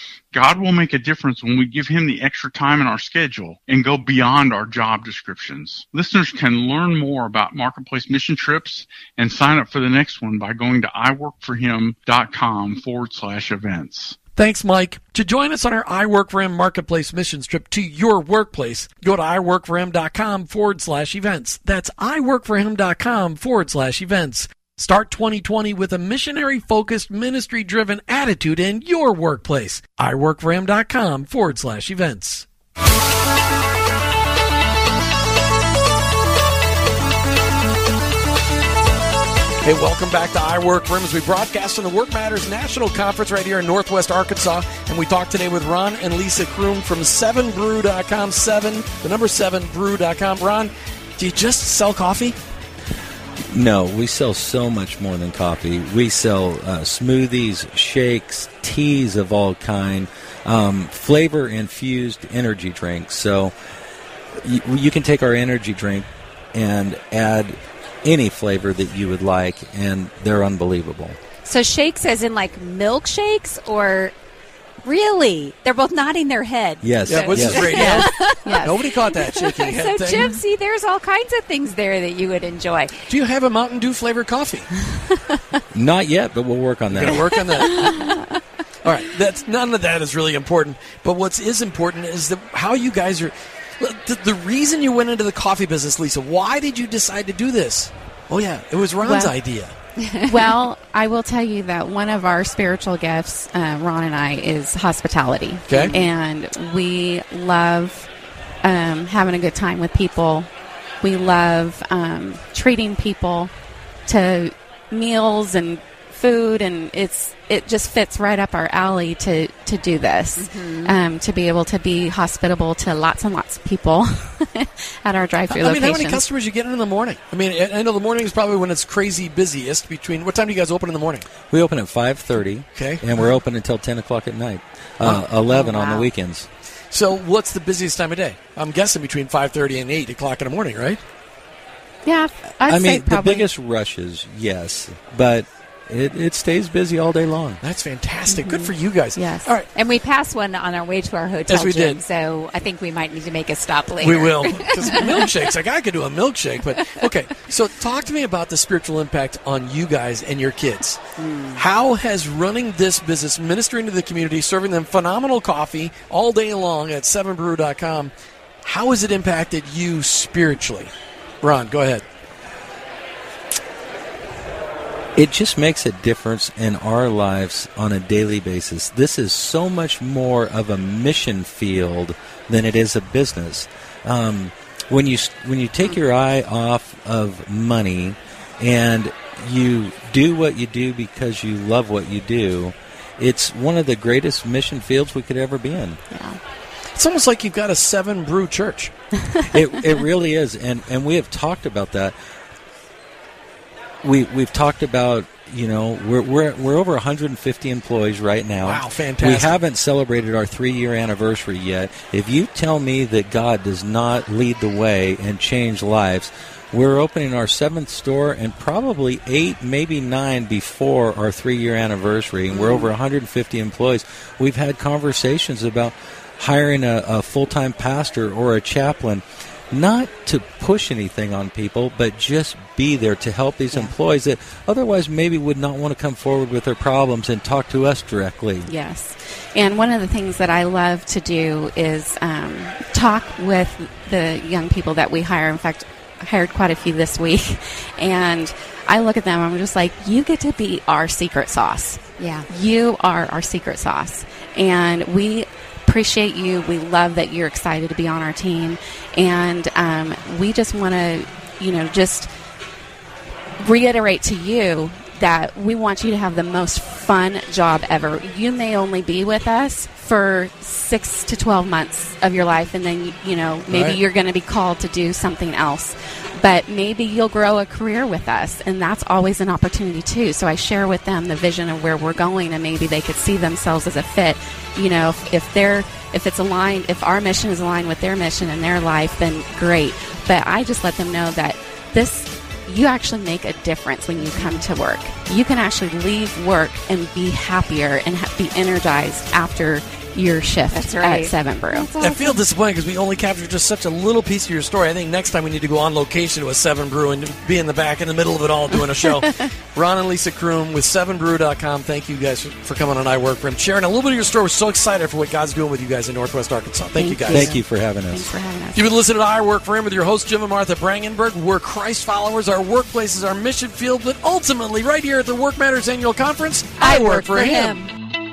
God will make a difference when we give Him the extra time in our schedule and go beyond our job descriptions. Listeners can learn more about Marketplace mission trips and sign up for the next one by going to iworkforhim.com forward slash events. Thanks, Mike. To join us on our I Work for Him Marketplace missions trip to your workplace, go to iworkforhim.com forward slash events. That's iworkforhim.com forward slash events. Start 2020 with a missionary focused, ministry driven attitude in your workplace. iworkforhim.com forward slash events. Hey, welcome back to I Work as we broadcast from the Work Matters National Conference right here in Northwest Arkansas. And we talk today with Ron and Lisa Crum from 7brew.com. 7, the number 7brew.com. Ron, do you just sell coffee? No, we sell so much more than coffee. We sell uh, smoothies, shakes, teas of all kind, um, flavor infused energy drinks. So you, you can take our energy drink and add any flavor that you would like, and they're unbelievable. so shakes as in like milkshakes or really they're both nodding their head Yes, Yeah, what's yes. this radio? Yes. Nobody caught that shaking head so thing. jim see there's all kinds of things there that you would enjoy Do you have a Mountain Dew flavored coffee? Not yet, but we'll work on Gonna that. work on that. All right, that's none of that is really important. But what is important is the, how you guys are. The, the reason you went into the coffee business, Lisa. Why did you decide to do this? Oh yeah, it was Ron's Well- idea. well, I will tell you that one of our spiritual gifts, uh, Ron and I, is hospitality. Okay. And we love um, having a good time with people. We love um, treating people to meals and food, and it's it just fits right up our alley to to do this, Mm-hmm. um, to be able to be hospitable to lots and lots of people at our drive-through I mean, locations. how many customers you get in the morning? I mean, I I know the morning is probably when it's crazy busiest. Between what time do you guys open in the morning? We open at 5:30. Okay. And we're open until 10 o'clock at night. Uh, 11 on the weekends. So, what's the busiest time of day? I'm guessing between 5:30 and 8 o'clock in the morning, right? yeah, I'd I say mean, the biggest rushes, yes, but it, it stays busy all day long. That's fantastic. Good for you guys. Yes. All right. And we passed one on our way to our hotel. Yes, we Jim, did. So I think we might need to make a stop later. We will. Because milkshakes, like I could do a milkshake. But okay, so talk to me about the spiritual impact on you guys and your kids. Hmm. How has running this business, ministering to the community, serving them phenomenal coffee all day long at 7brew.com, how has it impacted you spiritually? Ron, go ahead. It just makes a difference in our lives on a daily basis. This is so much more of a mission field than it is a business. Um, when you when you take your eye off of money and you do what you do because you love what you do, it's one of the greatest mission fields we could ever be in. yeah. It's almost like you've got a seven brew church. it, it really is, and and we have talked about that. We we've talked about you know we're we're we're over 150 employees right now. Wow, fantastic. We haven't celebrated our three year anniversary yet. If you tell me that God does not lead the way and change lives. We're opening our seventh store and probably eight, maybe nine before our three year anniversary. And we're over 150 employees. We've had conversations about hiring a, a full time pastor or a chaplain, not to push anything on people, but just be there to help these employees that otherwise maybe would not want to come forward with their problems and talk to us directly. Yes. And one of the things that I love to do is um, talk with the young people that we hire. In fact, I hired quite a few this week. And I look at them, I'm just like, you get to be our secret sauce. Yeah. You are our secret sauce. And we appreciate you. We love that you're excited to be on our team. And um, we just want to, you know, just reiterate to you that we want you to have the most fun job ever. You may only be with us for six to 12 months of your life, and then, you know, maybe Right. you're going to be called to do something else. But maybe you'll grow a career with us, and that's always an opportunity too. So I share with them the vision of where we're going, and maybe they could see themselves as a fit. You know, if, if they're if it's aligned, if our mission is aligned with their mission in their life, then great. But I just let them know that this you actually make a difference when you come to work. You can actually leave work and be happier and ha- be energized after your shift That's right. at Seven Brew. I feel disappointed because we only captured just such a little piece of your story. I think next time we need to go on location to a Seven Brew and be in the back, in the middle of it all, doing a show. Ron and Lisa Crum with SevenBrew.com. Thank you guys for, for coming on I Work for Him, sharing a little bit of your story. We're so excited for what God's doing with you guys in Northwest Arkansas. Thank, you guys. you. Thank you for having us. Thanks us. for having us. You've been listening to I Work for Him with your host, Jim and Martha Brangenberg. We're Christ followers. Our workplace is our mission field, but ultimately, right here at the Work Matters Annual Conference, I, work, for him.